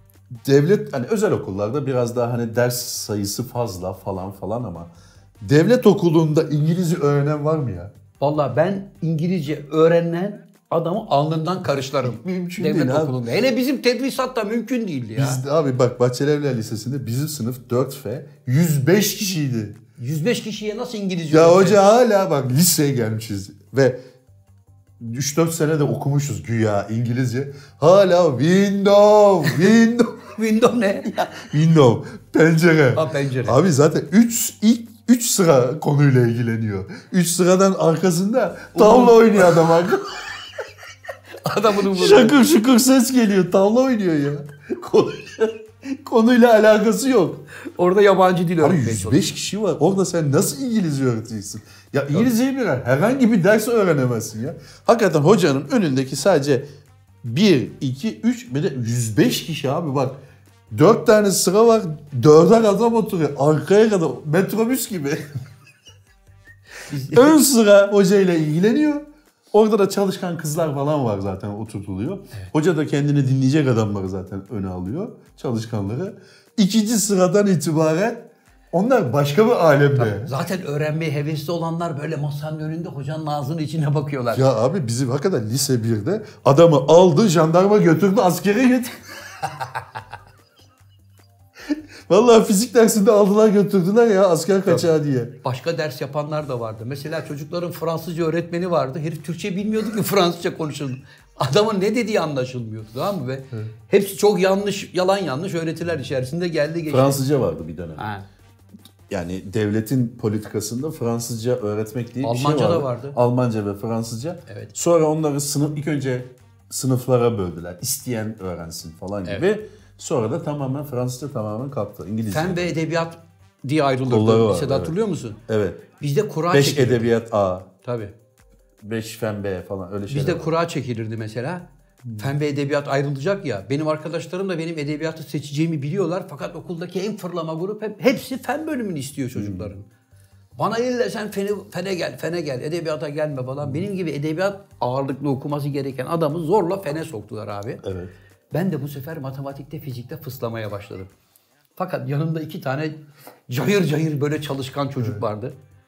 Devlet hani özel okullarda biraz daha hani ders sayısı fazla falan falan ama devlet okulunda İngilizce öğrenen var mı ya? Valla ben İngilizce öğrenen adamı alnından karışlarım. Mümkün Devlet değil abi. okulunda. Hele bizim tedrisatta mümkün değildi ya. Biz abi bak Bahçelievler Lisesi'nde bizim sınıf 4F 105 kişiydi. 105 kişiye nasıl İngilizce Ya öğreteceğiz? hoca hala bak liseye gelmişiz ve 3-4 sene de okumuşuz güya İngilizce. Hala window, window, Windows ne? window, pencere. Ha, pencere. Abi zaten 3 ilk 3 sıra konuyla ilgileniyor. 3 sıradan arkasında tavla oynuyor adam. arka- Adamını vurdu. şakır şıkır ses geliyor. Tavla oynuyor ya. Konuyla, konuyla alakası yok. Orada yabancı dil Abi öğretmeye çalışıyor. 105 kişi var. Orada sen nasıl İngilizce öğreteceksin? Ya İngilizceyi bilen herhangi bir ders öğrenemezsin ya. Hakikaten hocanın önündeki sadece 1, 2, 3 bir de 105 kişi abi bak. 4 tane sıra var. 4'er adam oturuyor. Arkaya kadar metrobüs gibi. Ön sıra hocayla ilgileniyor. Orada da çalışkan kızlar falan var zaten oturtuluyor. Hoca da kendini dinleyecek adamları zaten öne alıyor. Çalışkanları. İkinci sıradan itibaren onlar başka bir alemde. Zaten öğrenmeye hevesli olanlar böyle masanın önünde hocanın ağzının içine bakıyorlar. Ya abi bizim hakikaten lise 1'de adamı aldı jandarma götürdü askere getirdi. Vallahi fizik dersinde aldılar götürdüler ya asker kaçağı diye. Başka ders yapanlar da vardı. Mesela çocukların Fransızca öğretmeni vardı. Herif Türkçe bilmiyordu ki Fransızca konuşuldu. Adamın ne dediği anlaşılmıyordu tamam mı? Ve hepsi çok yanlış, yalan yanlış öğretiler içerisinde geldi geçti. Fransızca vardı bir dönem. Ha. Yani devletin politikasında Fransızca öğretmek diye bir Almanca şey da vardı. vardı. Almanca ve Fransızca. Evet. Sonra onları sınıf ilk önce sınıflara böldüler. İsteyen öğrensin falan gibi. Sonra da tamamen Fransızca tamamen kalktı. İngilizce. Fen ve edebiyat diye Kolları ayrılırdı. var, Lisede evet. hatırlıyor musun? Evet. Bizde kura 5 çekilirdi. edebiyat A, Tabii. 5 fen B falan öyle şeyler. Bizde var. Hmm. kura çekilirdi mesela. Fen ve edebiyat ayrılacak ya. Benim arkadaşlarım da benim edebiyatı seçeceğimi biliyorlar. Fakat okuldaki en fırlama grup hep, hepsi fen bölümünü istiyor Hmm. çocukların. Bana illa sen fene, fene gel, fene gel, edebiyata gelme falan. Benim gibi edebiyat ağırlıklı okuması gereken adamı zorla fene soktular abi. Evet. Ben de bu sefer matematikte, fizikte fıslamaya başladım. Fakat yanımda iki tane cayır cayır böyle çalışkan çocuk vardı.